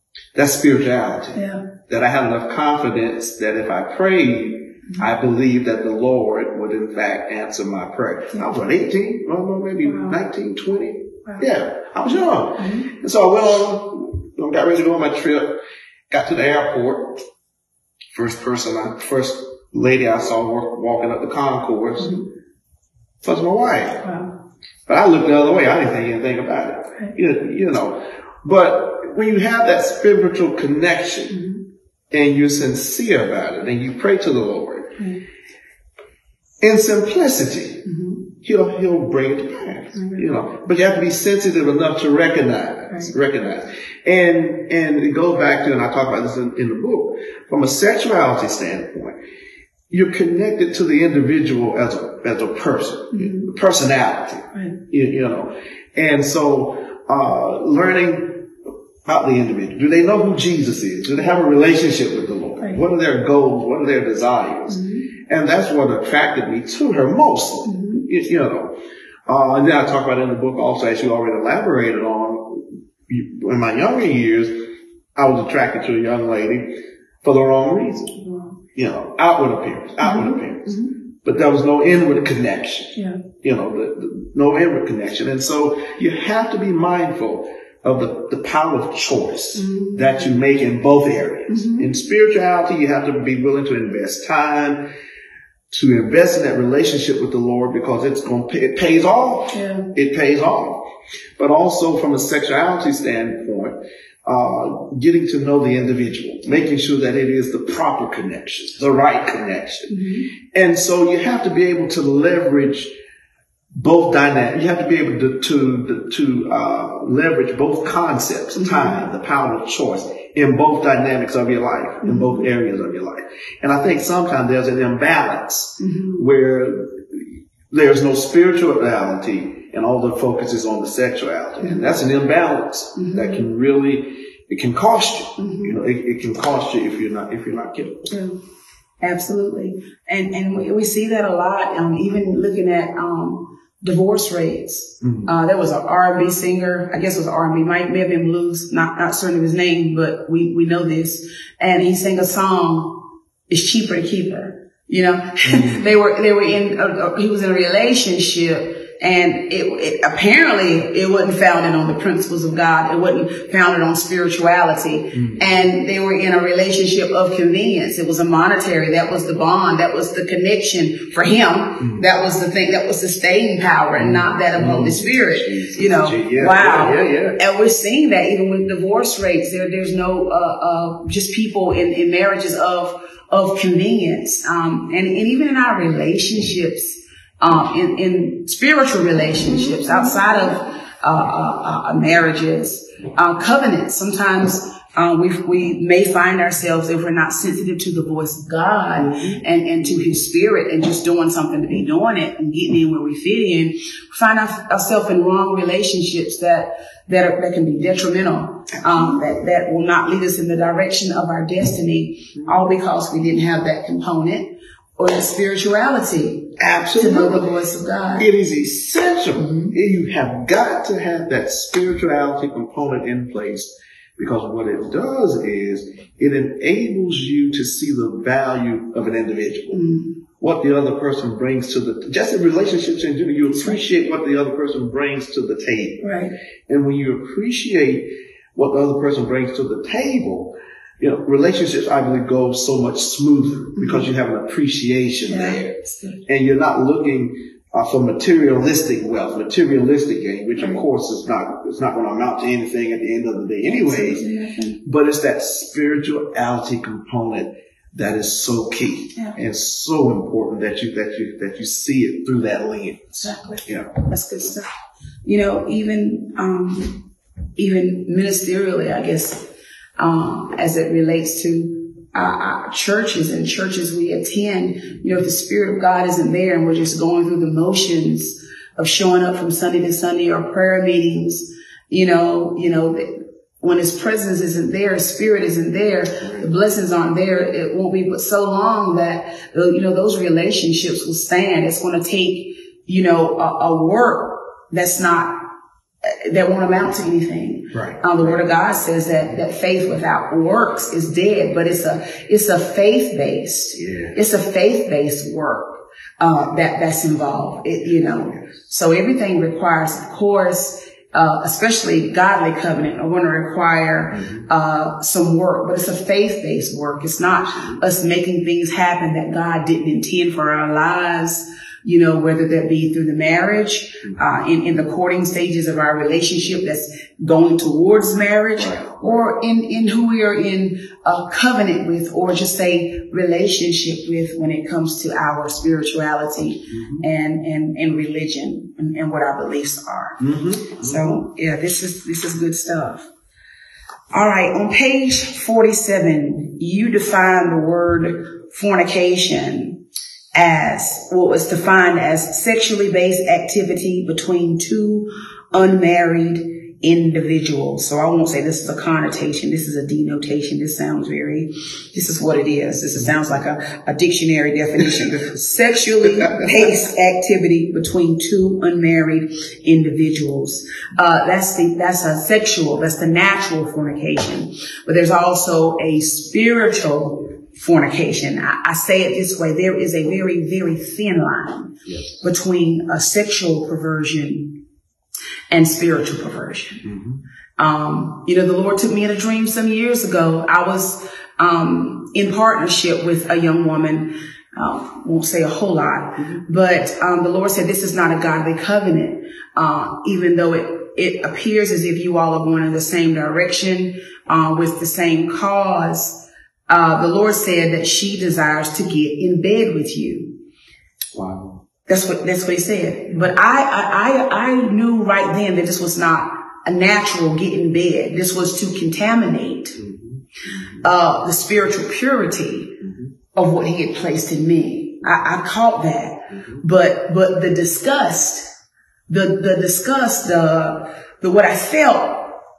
That's spirituality. Yeah. That I had enough confidence that if I prayed, I believe that the Lord would in fact answer my prayer. I was what, 18? I don't know, maybe wow. 19, 20? Wow. Yeah, I was young. Mm-hmm. And so I went on, got ready to go on my trip, got to the airport. First person, I, first lady I saw walking up the concourse mm-hmm. was my wife. Wow. But I looked the other way. I didn't think anything about it. Right. You, you know, but when you have that spiritual connection mm-hmm. And you're sincere about it and you pray to the Lord, Mm-hmm. In simplicity, mm-hmm. he'll he'll bring it to pass. Mm-hmm. You know, but you have to be sensitive enough to recognize, right. recognize, and and it goes back to, and I talk about this in, in the book, from a sexuality standpoint, you're connected to the individual as a as a person, mm-hmm. personality, right. you, you, know, and so uh, learning about the individual. Do they know who Jesus is? Do they have a relationship with the Lord? Right. What are their goals? What are their desires? Mm-hmm. And that's what attracted me to her mostly. Mm-hmm. You, you, know, uh, and then I talk about in the book also, as you already elaborated on, in my younger years, I was attracted to a young lady for the wrong reason. Mm-hmm. You know, outward appearance, outward mm-hmm. appearance. Mm-hmm. But there was no inward connection. Yeah. You know, the, the, no inward connection. And so you have to be mindful of the, the power of choice mm-hmm. that you make in both areas. Mm-hmm. In spirituality, you have to be willing to invest time, to invest in that relationship with the Lord because it's going to, it pays off. Yeah. It pays off. But also from a sexuality standpoint, uh, getting to know the individual, making sure that it is the proper connection, the right connection. Mm-hmm. And so you have to be able to leverage both dynamic. You have to be able to to to uh, leverage both concepts, mm-hmm. time, the power of choice, in both dynamics of your life, mm-hmm. in both areas of your life. And I think sometimes there's an imbalance mm-hmm. where there's no spirituality and all the focus is on the sexuality, and that's an imbalance mm-hmm. that can really it can cost you. Mm-hmm. You know, it, it, can cost you if you're not if you're not careful. Yeah. Absolutely, and and we, we see that a lot. Um, even looking at um, divorce rates. Mm-hmm. Uh, there was an R&B singer, I guess it was R&B, might may have been blues, not not certain of his name, but we we know this. And he sang a song, "It's cheaper to keep her." You know, mm-hmm. they were they were in. A, a, he was in a relationship, And it, it, apparently it wasn't founded on the principles of God. It wasn't founded on spirituality. Mm. And they were in a relationship of convenience. It was a monetary. That was the bond. That was the connection for him. Mm. That was the thing. That was the staying power and not that of Holy mm. Spirit. You know, yeah, wow. Yeah, yeah, and we're seeing that even with divorce rates. There, there's no, uh, uh, just people in, in marriages of, of convenience. Um, and, and even in our relationships, um, in, in spiritual relationships outside of uh, uh, uh marriages, uh, covenants. Sometimes uh, we, we may find ourselves, if we're not sensitive to the voice of God mm-hmm. and, and to his spirit and just doing something to be doing it and getting in where we fit in, we find our, ourselves in wrong relationships that, that, are, that can be detrimental, um, that, that will not lead us in the direction of our destiny, all because we didn't have that component or the spirituality Absolutely. to know the voice of God. It is essential. Mm-hmm. You have got to have that spirituality component in place because what it does is it enables you to see the value of an individual. Mm-hmm. What the other person brings to the, just in relationships in general, you appreciate what the other person brings to the table. Right. And when you appreciate what the other person brings to the table, you know, relationships, I believe, go so much smoother because you have an appreciation there. And you're not looking uh, for materialistic wealth, materialistic gain, which of course is not, it's not going to amount to anything at the end of the day anyways. But it's that spirituality component that is so key yeah. and so important that you, that you, that you see it through that lens. Exactly. Yeah. That's good stuff. You know, even, um, even ministerially, I guess, um, as it relates to our, churches and churches we attend, you know, if the Spirit of God isn't there and we're just going through the motions of showing up from Sunday to Sunday or prayer meetings, you know, you know, when His presence isn't there, His Spirit isn't there, the blessings aren't there, it won't be but so long that, you know, those relationships will stand. It's going to take, you know, a, a work that's not that won't amount to anything. Right. Um, the word of God says that, that faith without works is dead, but it's a, it's a faith based, yeah. it's a faith based work, uh, that, that's involved. It, you know, yes. so everything requires, of course, uh, especially godly covenant are going to require mm-hmm. uh, some work, but it's a faith-based work. It's not us making things happen that God didn't intend for our lives you know, whether that be through the marriage, uh, in, in the courting stages of our relationship that's going towards marriage, or in, in who we are in a covenant with, or just a relationship with when it comes to our spirituality mm-hmm. and, and, and religion and, and, what our beliefs are. Mm-hmm. So yeah, this is, this is good stuff. All right. On page 47, you define the word fornication as what was defined as sexually based activity between two unmarried individuals. So I won't say this is a connotation. This is a denotation. This sounds very, this is what it is. This is, sounds like a, a dictionary definition. Sexually based activity between two unmarried individuals. Uh, that's the, that's a sexual, that's the natural fornication. But there's also a spiritual fornication. I, I, say it this way. There is a very, very thin line yes. between a sexual perversion and spiritual perversion. Mm-hmm. Um, you know, the Lord took me in a dream some years ago. I was, um, in partnership with a young woman. Uh, won't say a whole lot, mm-hmm. but, um, the Lord said, this is not a godly covenant. Uh, even though it, it appears as if you all are going in the same direction, uh, with the same cause uh, the Lord said that she desires to get in bed with you. Wow. That's what, that's what he said. But I, I, I knew right then that this was not a natural get in bed. This was to contaminate, mm-hmm. uh, the spiritual purity mm-hmm. of what he had placed in me. I, I caught that. Mm-hmm. But, but the disgust, the, the disgust, the, the, what I felt